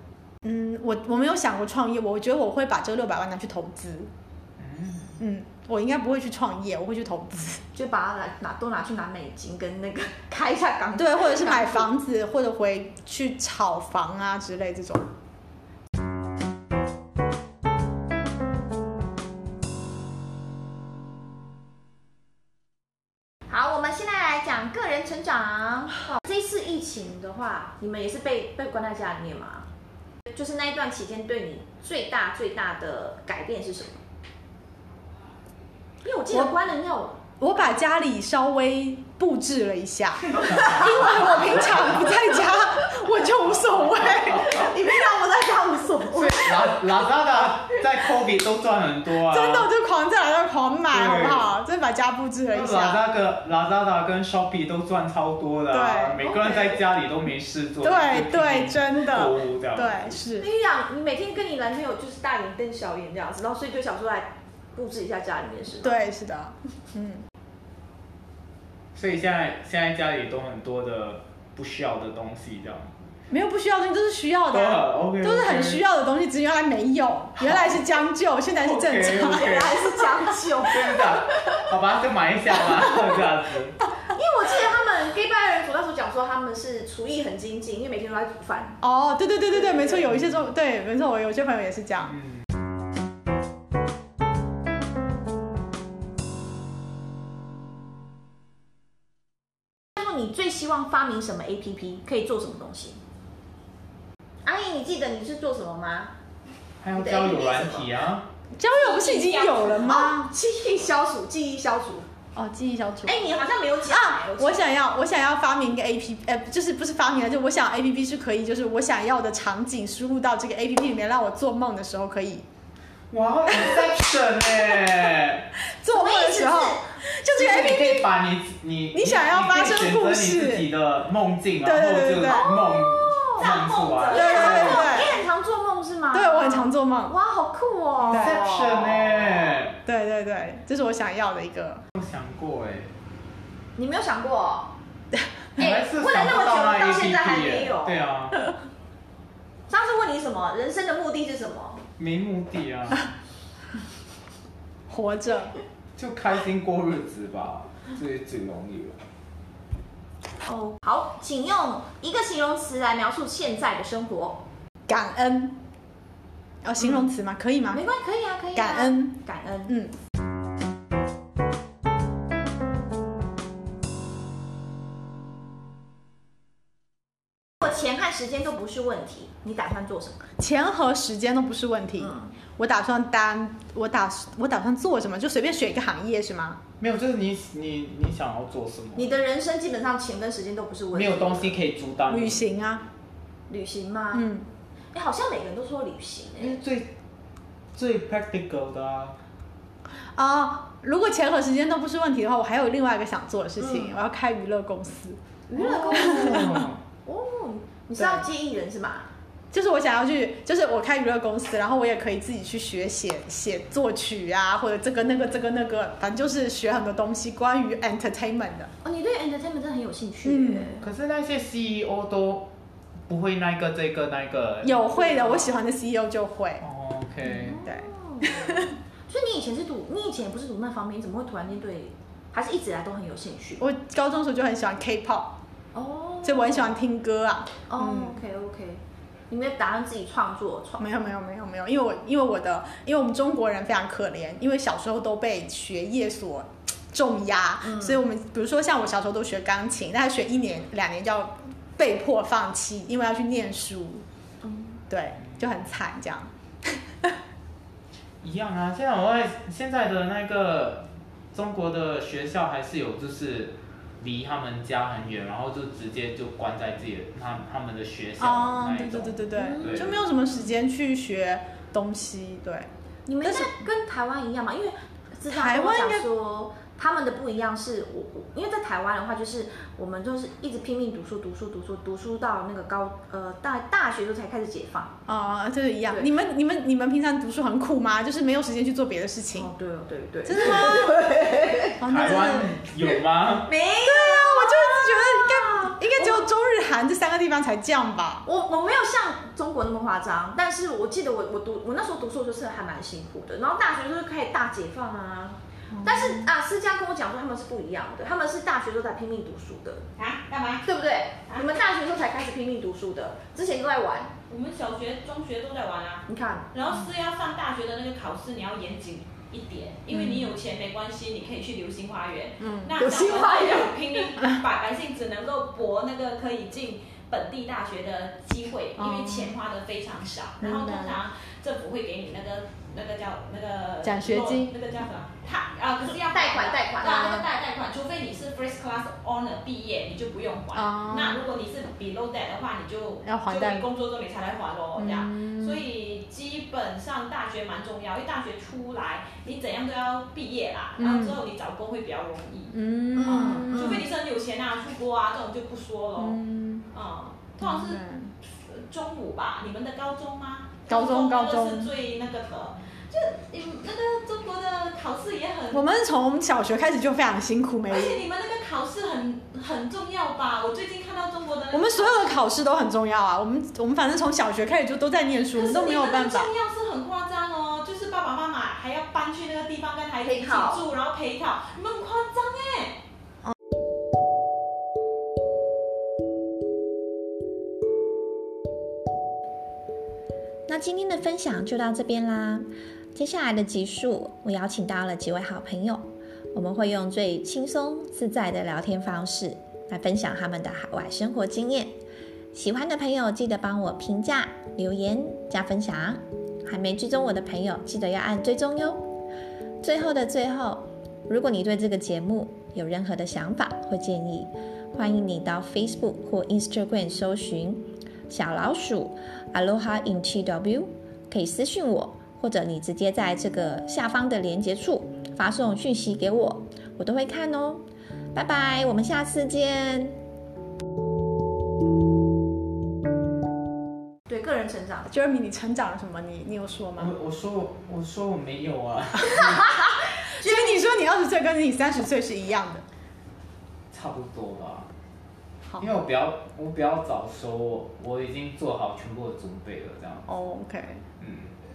嗯，我我没有想过创业，我觉得我会把这六百万拿去投资。嗯，我应该不会去创业，我会去投资。就把它拿拿都拿去拿美金跟那个 开一下港对，或者是买房子，或者回去炒房啊之类这种。好，我们现在来讲个人成长。好这一次疫情的话，你们也是被被关在家里面吗？就是那一段期间对你最大最大的改变是什么？因为我记得我关了你有我把家里稍微布置了一下，因为我平常 不在家，我就无所谓。你平常不在家无所 谓，拉拉萨达嗯在 Kobe 都赚很多啊，真的我就狂在哪就狂买，好对不好？真的把家布置了一拉下。萨跟拉萨达跟 Shopee 都赚超多的、啊，对每个人在家里都没事做，对对，就拼真命购的，物这样，对是。跟你讲，你每天跟你男朋友就是大眼瞪小眼这样子，然后所以就想说来布置一下家里面是吗？对，是的，嗯，所以现在现在家里都很多的不需要的东西这样，没有不需要的东西都是需要的啊，哦，OK，都是很需要。要的东西，只是原来没有，原来是将就， 现在是正常。 OK，OK 原来是将就。真的，啊 好吧，就买一下吧， 这样子。因为我记得他们 gay 拜人组那时候讲说他们是厨艺很精进，因为每天都在煮饭。哦，对对对对对，没错，有一些中对，没错，我有些朋友也是这样。嗯，那么你最希望发明什么 APP？可以做什么东西？阿姨，你记得你是做什么吗？还有交友软体啊，交友不是已经有了吗？哦，记忆消除，记忆消除。哦，记忆消除。哎，你好像没有讲啊哎。记得我想要，我想要发明一个 A P P，呃，就是不是发明了，就我想 A P P 是可以，就是我想要的场景输入到这个 A P P 里面，让我做梦的时候可以哇，Inception 哎，做梦的时候什么，就这个 A 就是你 P 可 P 以把你你你想要发生故你可以选择你自己的梦境，对然对后对就对对梦造梦梦出来。者对对对对你很常哦做梦是吗？对我很。常做欸梦，哇，好酷哦！ Inception 哎，对对对，这是我想要的一个。 没有想过哎，你没有想过哦？你还是哎问了想那不么久，到那到现在还 APP 没耶有。对。啊，上次问你什么？人生的目的是什么？没目的 啊，活着，就开心过日子吧，这是最容易了。哦，好，请用一个形容词来描述现在的生活。感恩，哦，形容词吗？可以吗嗯没？关系，可以啊，可以、啊。感，恩，感恩。嗯，如果钱和时间都不是问题，你打算做什么？钱和时间都不是问题。嗯，我打算当，我打我打算做什么？就随便选一个行业是吗？没有，就是你你你想要做什么？你的人生基本上钱跟时间都不是问题。没有东西可以阻挡你旅，行啊，旅行吗？嗯，嗯，哎，好像每个人都说旅行哎、因为最最 practical 的啊，啊、如果钱和时间都不是问题的话，我还有另外一个想做的事情，嗯我要开娱乐公司，娱乐公司嗯哦，你是要接艺人是吗？就是我想要去，就是我开娱乐公司，然后我也可以自己去学写写作曲啊，或者这个那个这个那个，反正就是学很多东西关于 entertainment 的。哦，你对 entertainment 真的很有兴趣、嗯哎可是那些 CEO 都不会那个这个那个。有会嗯的，我喜欢的 CEO 就会。哦 OK，对，哦所以你以前是读，你以前也不是读那方面，你怎么会突然间对，还是一直以来都很有兴趣？我高中的时候就很喜欢 K-pop，哦，所以我很喜欢听歌啊。哦，OK OK，你没有打算自己创作创？没有没有没有没有，因为我因为我的因为我们中国人非常可怜，因为小时候都被学业所重压，所以我们比如说像我小时候都学钢琴，但是学一年两年就要被迫放弃，因为要去念书，嗯，对，就很惨这样。一样啊。现在我在现在的那个中国的学校还是有就是。离他们家很远，然后就直接就关在自己的他他们的学校哦，那对一对种。对对对对，就没有什么时间去学东西，对。你们但是在跟台湾一样嘛？因为之前台湾跟我应该讲说，他们的不一样是我我，因为在台湾的话，就是我们就是一直拼命读书，读书，读书，读书到那个高呃大大学的时候才开始解放。哦，就是一样。对你们、你们、你们平常读书很苦吗？就是没有时间去做别的事情？哦，对哦，对对，真的吗？哦，那台真的，湾有吗？没有，我就一直觉得应该应该只有中日韩这三个地方才这样吧。我我没有像中国那么夸张，但是我记得我我读我那时候读书就是还蛮辛苦的，然后大学就是开始大解放啊。哦但是啊，思佳跟我讲说他们是不一样的，他们是大学都在拼命读书的，啊，干嘛？对不对？你们大学的时候才开始拼命读书的，之前都在玩。我们小学、中学都在玩啊，你看，然后是要上大学的那个考试，你要严谨一点，因为你有钱没关系，你可以去流星花园。嗯，那流星花园我们拼命百百姓只能够博那个可以进本地大学的机会，哦因为钱花的非常少，然后通常政府会给你那个那个叫那个奖学金，那个叫什么？他啊，可是要贷款贷款对啊，嗯那个贷贷款，除非你是 first class honor 毕业，你就不用还。哦那如果你是 below that 的话，你就要还就贷你工作之后你才来还咯，这样。嗯所以基本上大学蛮重要，因为大学出来你怎样都要毕业啦，然后之后你找工会比较容易。啊嗯除非你是很有钱啊，出国啊这种就不说了。嗯，嗯，通常是呃中午吧，你们的高中吗？高中高高中是最那个的，就你们那个中国的考试也很我，们从小学开始就非常辛苦，没而且你们那个考试很很重要吧？我最近看到中国的那个，我们所有的考试都很重要啊。我们我们反正从小学开始就都在念书，我可是们都没有办法你。们那个重要是很夸张哦，就是爸爸妈妈还要搬去那个地方跟孩子一起陪考住，然后陪考，你们很夸张哎、那今天的分享就到这边啦。接下来的集数，我邀请到了几位好朋友，我们会用最轻松自在的聊天方式来分享他们的海外生活经验。喜欢的朋友记得帮我评价、留言、加分享。还没追踪我的朋友，记得要按追踪哟。最后的最后，如果你对这个节目有任何的想法或建议，欢迎你到 Facebook 或 Instagram 搜寻“小老鼠 Aloha in TW”，可以私信我，或者你直接在这个下方的连接处发送讯息给我，我都会看哦。拜拜，我们下次见。对个人成长 Jeremy，你成长了什么？你你有说吗？我我说我我说我没有啊，所以你说你二十岁跟你三十岁是一样的。差不多吧。好因为我比较我比较早熟，我已经做好全部的准备了，这样。哦 OK，嗯，